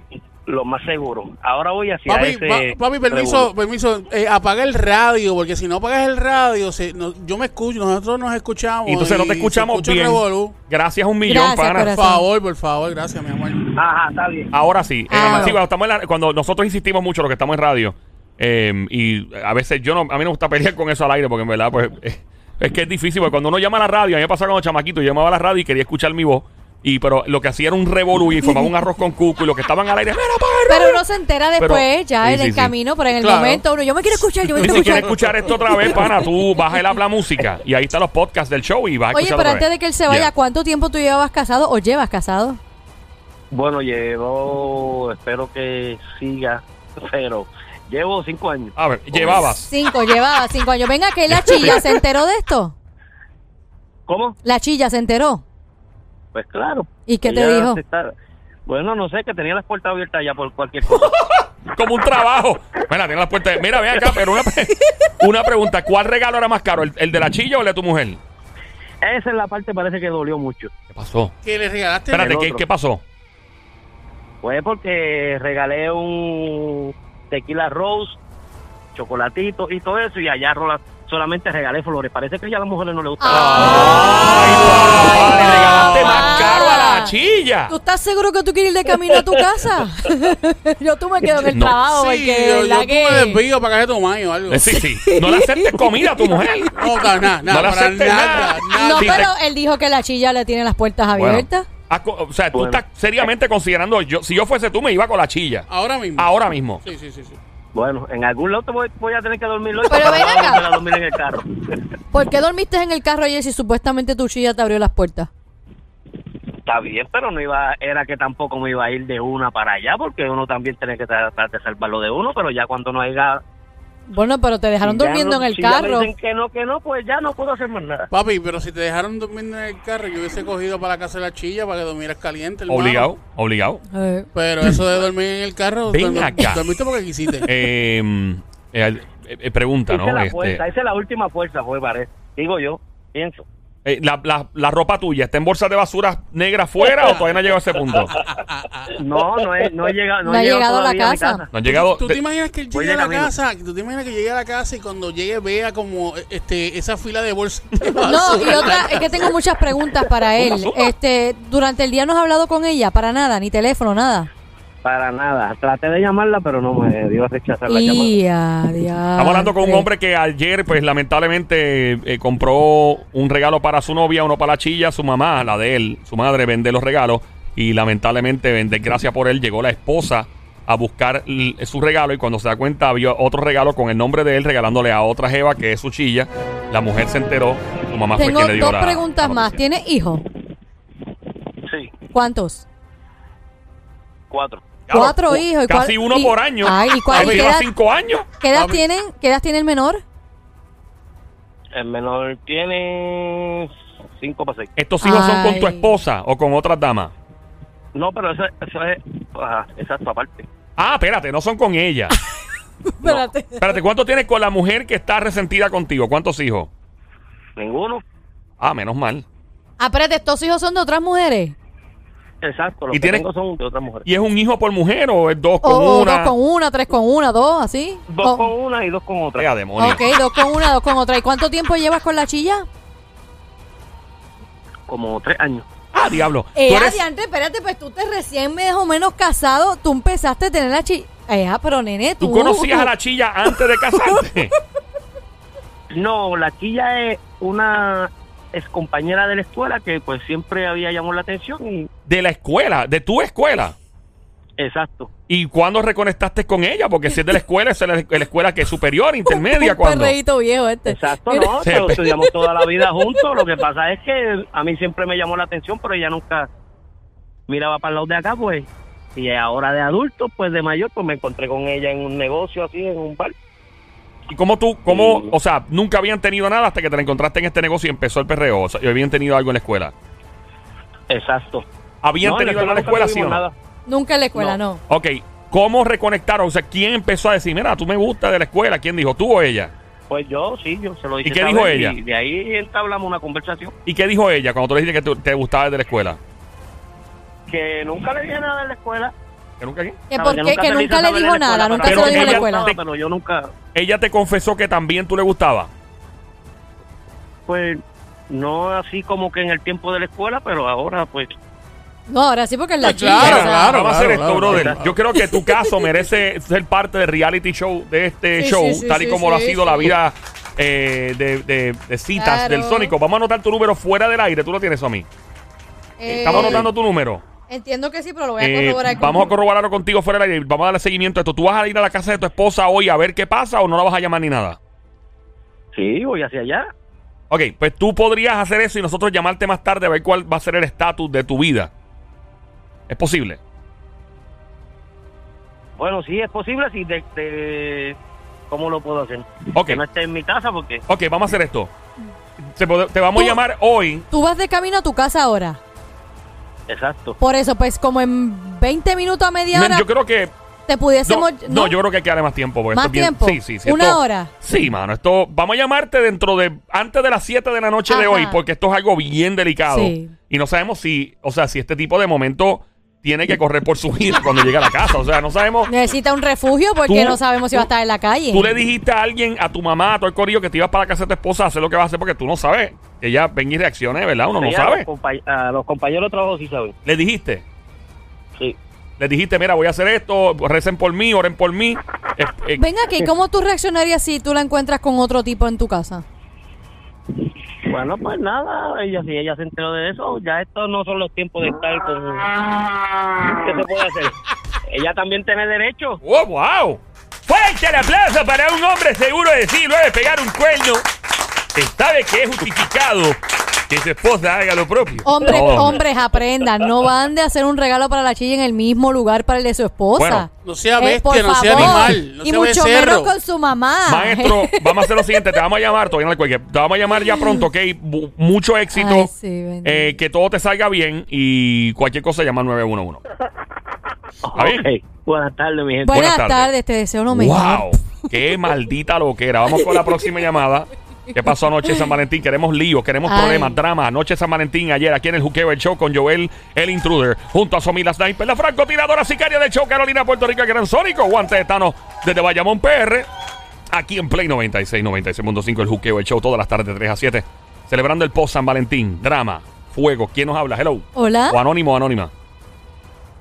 Lo más seguro. Ahora voy hacia Papi, ese... pa- papi, permiso, revolú. permiso. eh, apaga el radio, porque si no apagas el radio, se- no- yo me escucho, nosotros nos escuchamos. Y entonces no te se escuchamos escucha el bien. revolú. Gracias un millón, Gracias, pana. Por Corazón. favor, por favor, gracias, mi amor. Ajá, está bien. Ahora sí. Eh, Ah. sí, cuando, estamos en la- cuando nosotros insistimos mucho lo que estamos en radio, eh, y a veces yo no, a mí no me gusta pelear con eso al aire, porque en verdad, pues, eh, es que es difícil, porque cuando uno llama a la radio, a mí me pasaba cuando chamaquito, yo llamaba a la radio y quería escuchar mi voz, y pero lo que hacía era un revolú y formaba un arroz con cuco, y los que estaban al aire, mira, pa, mira, Pero uno se entera Pero- después, ya sí, en sí, el sí. camino, pero en el Claro. momento uno, yo me quiero escuchar, yo me Y quiero si quieres escuchar. escuchar esto otra vez, pana, tú baja el habla música y ahí están los podcasts del show y vas a Oye, escuchar pero otra vez. antes de que él se vaya, Yeah. ¿cuánto tiempo tú llevabas casado o llevas casado? Bueno, llevo, espero que siga, pero llevo cinco años. A ver, llevabas. Cinco, llevabas cinco años. Venga, que la chilla se enteró de esto. ¿Cómo? La chilla se enteró. Pues claro. ¿Y qué te Ella dijo? se está- Bueno, no sé, que tenía las puertas abiertas ya por cualquier cosa. Como un trabajo. Mira, tiene las puertas. Mira, ven acá, pero una, pre- una pregunta. ¿Cuál regalo era más caro? ¿El, el de la chilla o el de tu mujer? Esa es la parte parece que dolió mucho. ¿Qué pasó? Que le regalaste. Espérate, El ¿qué, otro. qué pasó? Pues porque regalé un tequila rose, chocolatito y todo eso, y allá rola- solamente regalé flores. Parece que ya a las mujeres no le gusta. Ay, le regalaste Ah. más caro a la chilla. ¿Tú estás seguro que tú quieres ir de camino a tu casa? yo tú me quedo en el No. trabajo, Sí, Ah, porque yo, de yo verdad tú me que... desvío para que tu mayo o algo. Eh, Sí, sí. No le aceptes comida a tu mujer. No, cabrón, nada, No le nada, para aceptes nada. nada, nada. Ah, No, Sí, te- pero él dijo que la chilla le tiene las puertas Bueno. abiertas. Ah, co- o sea, tú Bueno. estás seriamente considerando, yo, si yo fuese tú, me iba con la chilla. Ahora mismo. Ahora mismo. Sí, sí, sí, sí. Bueno, en algún lado te voy, voy a tener que dormir hoy. Pero ven porque no voy a acá. volver a dormir en el carro. ¿Por qué dormiste en el carro ayer si supuestamente tu chilla te abrió las puertas? Está bien, pero no iba, era que tampoco me iba a ir de una para allá, porque uno también tiene que tratar de salvarlo de uno, pero ya cuando no haya... Bueno, pero te dejaron si ya durmiendo no- en el si ya me carro. dicen que no, que no, pues ya no puedo hacer más nada. Papi, pero si te dejaron dormir en el carro, yo hubiese cogido para la casa de la chilla para que durmieras caliente. hermano. Obligado, obligado. Eh, Pero eso de dormir en el carro, Ven dorm- acá. dormiste porque quisiste. Eh, eh, eh, pregunta, Hice ¿no? la Este, fuerza, hice la última fuerza, fue parece. Digo yo, pienso. eh, la, la- la ropa tuya, ¿está en bolsas de basura negra afuera o todavía no ha llegado a ese punto? No, no he, no he llegado, no No he ha llegado llegado a la todavía a mi casa. No han llegado. ¿Tú Oh, de- te imaginas que él Voy llegue a de la camino. casa? ¿Tú te imaginas que llegue a la casa y cuando llegue vea como este esa fila de bolsas? No, y otra, es que tengo muchas preguntas para él. Este, durante el día no has hablado con ella, para nada, ni teléfono, nada. Para nada. Traté de llamarla, pero no me dio a rechazar la llamada. Y a diantre. Estamos hablando con un hombre que ayer, pues lamentablemente, eh, compró un regalo para su novia, uno para la chilla, su mamá, la de él, su madre, vende los regalos. Y lamentablemente, en desgracia por él, llegó la esposa a buscar l- eh, su regalo. Y cuando se da cuenta, vio otro regalo con el nombre de él, regalándole a otra jeva que es su chilla. La mujer se enteró, su mamá fue Tengo quien le dio dos la- preguntas la más. noticia. ¿Tienes hijos? Sí, ¿Cuántos? cuatro. Claro, cuatro cu- hijos, ¿y cuál- Casi uno y- por año. Ay, ¿y cuál- Ahí y lleva qué edad- cinco años. ¿Qué edad Papi. tienen? ¿Qué edad tiene el menor? El menor tiene cinco para seis. Estos hijos son con tu Ay. esposa o con otras damas. No, pero eso, eso es... Ajá, exacto, aparte. Ah, espérate, no son con ella. Espérate. Espérate, ¿cuánto tienes con la mujer que está resentida contigo? ¿Cuántos hijos? Ninguno. Ah, menos mal. Ah, espérate, estos hijos son de otras mujeres. Exacto, los ¿Y que tiene- tengo son de otras mujeres. ¿Y es un hijo por mujer o es dos O, con o una? dos con una, tres con una, dos, así. Dos O- con una y dos con otra. Ea, demonio. ok, dos con una, dos con otra. ¿Y cuánto tiempo llevas con la chilla? Como tres años. Ah, diablo. Eh, Tú eres... adiante, espérate, pues tú te recién más o menos casado, tú empezaste a tener la chilla. Eh, ah, pero nene, tú. ¿Tú conocías a la chilla antes de casarte? No, la quilla es una ex compañera de la escuela que pues siempre había llamado la atención y de la escuela, de tu escuela. exacto. ¿Y cuándo reconectaste con ella? Porque si es de la escuela, es la, la escuela que es superior, intermedia, Un cuando. perreíto viejo este. Exacto, Mira, no, pero estudiamos toda la vida juntos. Lo que pasa es que a mí siempre me llamó la atención, pero ella nunca miraba para el lado de acá, pues. Y ahora de adulto, pues de mayor, pues me encontré con ella en un negocio así, en un bar. ¿Y cómo tú, cómo, o sea, nunca habían tenido nada hasta que te la encontraste en este negocio y empezó el perreo? O sea, y habían tenido algo en la escuela. Exacto. ¿Habían No, en tenido algo en la nunca escuela, sí o tuvimos no? nada. Nunca en la escuela, no. Ok, ¿cómo reconectaron? O sea, ¿quién empezó a decir, mira, tú me gustas de la escuela? ¿Quién dijo, tú o ella? Pues yo, sí, yo se lo dije. qué dijo ella? Y de ahí entablamos una conversación ¿Y qué dijo ella cuando tú le dijiste que tú- te gustaba de la escuela? que nunca le dije nada en la escuela. ¿Que nunca qué? Que ¿sabes? por qué? Que nunca se le hizo dijo saber en la nada, escuela, nunca se pero lo que dijo en la ella- escuela. no, Pero yo nunca, Ella te confesó que también tú le gustabas. pues, no así como que en el tiempo de la escuela, pero ahora, pues, No, ahora sí porque es la Pues chica. claro, o sea, claro. Vamos a hacer esto, claro, brother. claro. Yo creo que tu caso merece ser parte del reality show de este Sí, show, sí, sí, tal y sí, como lo ha sí, sido sí. la vida eh, de, de- de citas Claro. del Sónico. Vamos a anotar tu número fuera del aire. Tú lo tienes, Somi. eh, Estamos anotando tu número. Entiendo que sí, pero lo voy a Eh, corroborar. con- vamos a corroborarlo contigo fuera del aire. Vamos a darle seguimiento a esto. ¿Tú vas a ir a la casa de tu esposa hoy a ver qué pasa o no la vas a llamar ni nada? sí, voy hacia allá. Ok, pues tú podrías hacer eso y nosotros llamarte más tarde a ver cuál va a ser el estatus de tu vida. ¿Es posible? Bueno, sí, es posible, sí, de, de- ¿cómo lo puedo hacer? Ok, Que no esté en mi casa porque ok, vamos a hacer esto. Te, pod- te vamos a Tú- llamar hoy Tú vas de camino a tu casa ahora. Exacto. Por eso, pues como en 20 minutos a media Men, hora yo creo que. te No, pudiésemos. no, yo creo que hay que darle más tiempo. porque ¿Más esto es bien- tiempo? Sí, sí, sí. ¿Una esto- hora? Sí, mano. Esto, vamos a llamarte dentro de. Antes de las 7 de la noche de Ajá. hoy, porque esto es algo bien delicado. Sí. Y no sabemos si. O sea, si este tipo de momento tiene que correr por su vida cuando llega a la casa. O sea, no sabemos. Necesita un refugio porque Tú- no sabemos si va a estar en la calle. Tú le dijiste a alguien, a tu mamá, a todo el corillo, que te ibas para la casa de tu esposa a hacer lo que va a hacer porque tú no sabes. Ella ven y reaccione, ¿verdad? Uno no Allá sabe. Los compa- a los compañeros de trabajo sí saben. Le dijiste. Sí. Le dijiste, mira, voy a hacer esto, recen por mí, oren por mí. Eh, eh, Ven aquí, ¿cómo tú reaccionarías si tú la encuentras con otro tipo en tu casa? Bueno, pues nada, ella si ella se enteró de eso, ya estos no son los tiempos de estar con... ¿Qué se puede hacer? Ella también tiene derecho. ¡Oh, wow! ¡Fuerte el aplauso para un hombre seguro de sí! Luego de pegar un cuerno, que sabe que es justificado que su esposa haga lo propio. Hombres, Oh. hombres, aprendan. No van de hacer un regalo para la chilla en el mismo lugar para el de su esposa. Bueno, No sea Eh, por bestia, no sea favor. animal, no y sea mucho becerro. menos con su mamá. Maestro, vamos a hacer lo siguiente, te vamos a llamar, todavía no le cuelgue, te vamos a llamar ya pronto, ¿ok? Bu- mucho éxito, Ay, sí, bendito. eh, que todo te salga bien y cualquier cosa llama al 911. ¿Está bien? Ok. Buenas tardes, mi gente. buenas Buenas, tardes. tardes, te deseo lo mejor. ¡Wow! ¡Qué maldita loquera! Vamos con la próxima llamada. ¿Qué pasó anoche en San Valentín? Queremos líos, queremos Ay. problemas, drama. Anoche en San Valentín, ayer aquí en el Juqueo el Show con Joel, el intruder, junto a Somila Sniper, la francotiradora sicaria del show Carolina Puerto Rico, el Gran Sónico, guante de Thanos desde Bayamón PR. Aquí en Play 96, 96.5, el Juqueo el Show, todas las tardes de 3 a 7. Celebrando el post San Valentín, drama, fuego. ¿Quién nos habla? Hello. Hola. O anónimo o anónima.